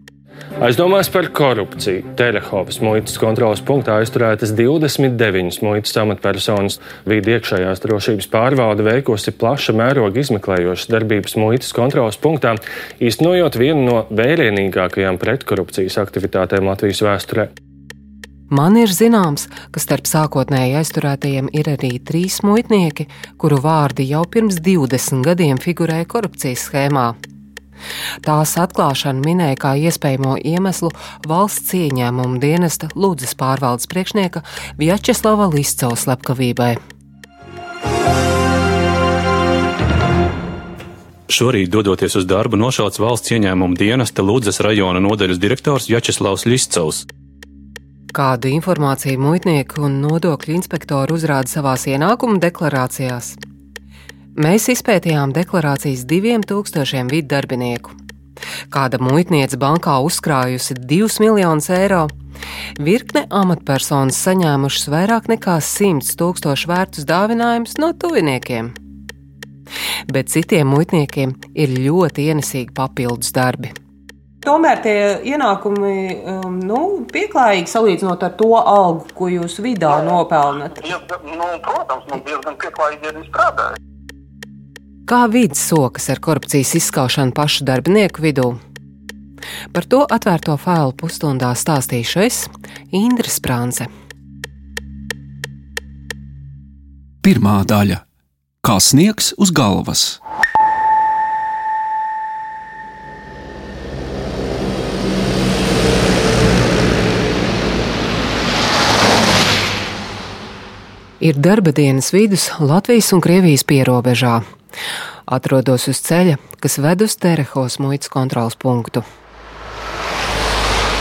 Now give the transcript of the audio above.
Aizdomās par korupciju Terehovas muitas kontrolas punktā aizturētas 29 muitas amatpersonas. Vīdi iekšējās drošības pārvalde veikusi plaša mēroga izmeklējošas darbības muitas kontrolas punktā, īstenojot vienu no vērienīgākajām pretkorupcijas aktivitātēm Latvijas vēsturē. Man ir zināms, ka starp sākotnēji aizturētajiem ir arī trīs muitnieki, kuru vārdi jau pirms 20 gadiem figurēja korupcijas schēmā. Tās atklāšanu minēja kā iespējamo iemeslu valsts ieņēmuma dienesta Lūdzes pārvaldes priekšnieka Vjačeslava Liscova slepkavībai. Šorīt, dodoties uz darbu, nošauts valsts ieņēmuma dienesta Lūdzes rajona nodaļas direktors Vjačeslavs Liscovs. Kādu informāciju muitnieki un nodokļu inspektori uzrāda savās ienākuma deklarācijās? Mēs izpētījām deklarācijas diviem tūkstošiem vidu darbinieku. Kāda muitniece bankā uzkrājusi 2 miljonus eiro, virkne amatpersonas saņēmušas vairāk nekā 100 tūkstošu vērtus dāvinājumus no tuviniekiem. Bet citiem muitniekiem ir ļoti ienesīgi papildus darbi. Tomēr tie ienākumi um, nu, pieklājīgi salīdzinot ar to algu, ko jūs vidā nopelnat. Ja, nu, protams, nu, diezgan pieklājīgi arī strādāja. Kā vidas sokas ar korupcijas izskaušanu pašu darbinieku vidū? Par to atvērto failu pusstundā stāstīšu es, Indra Sprānce. Pirmā daļa - kā sniegs uz galvas. Ir darba dienas vidus Latvijas un Krievijas pierobežā. Atrodos uz ceļa, kas ved uz Terehos muitas kontrols punktu.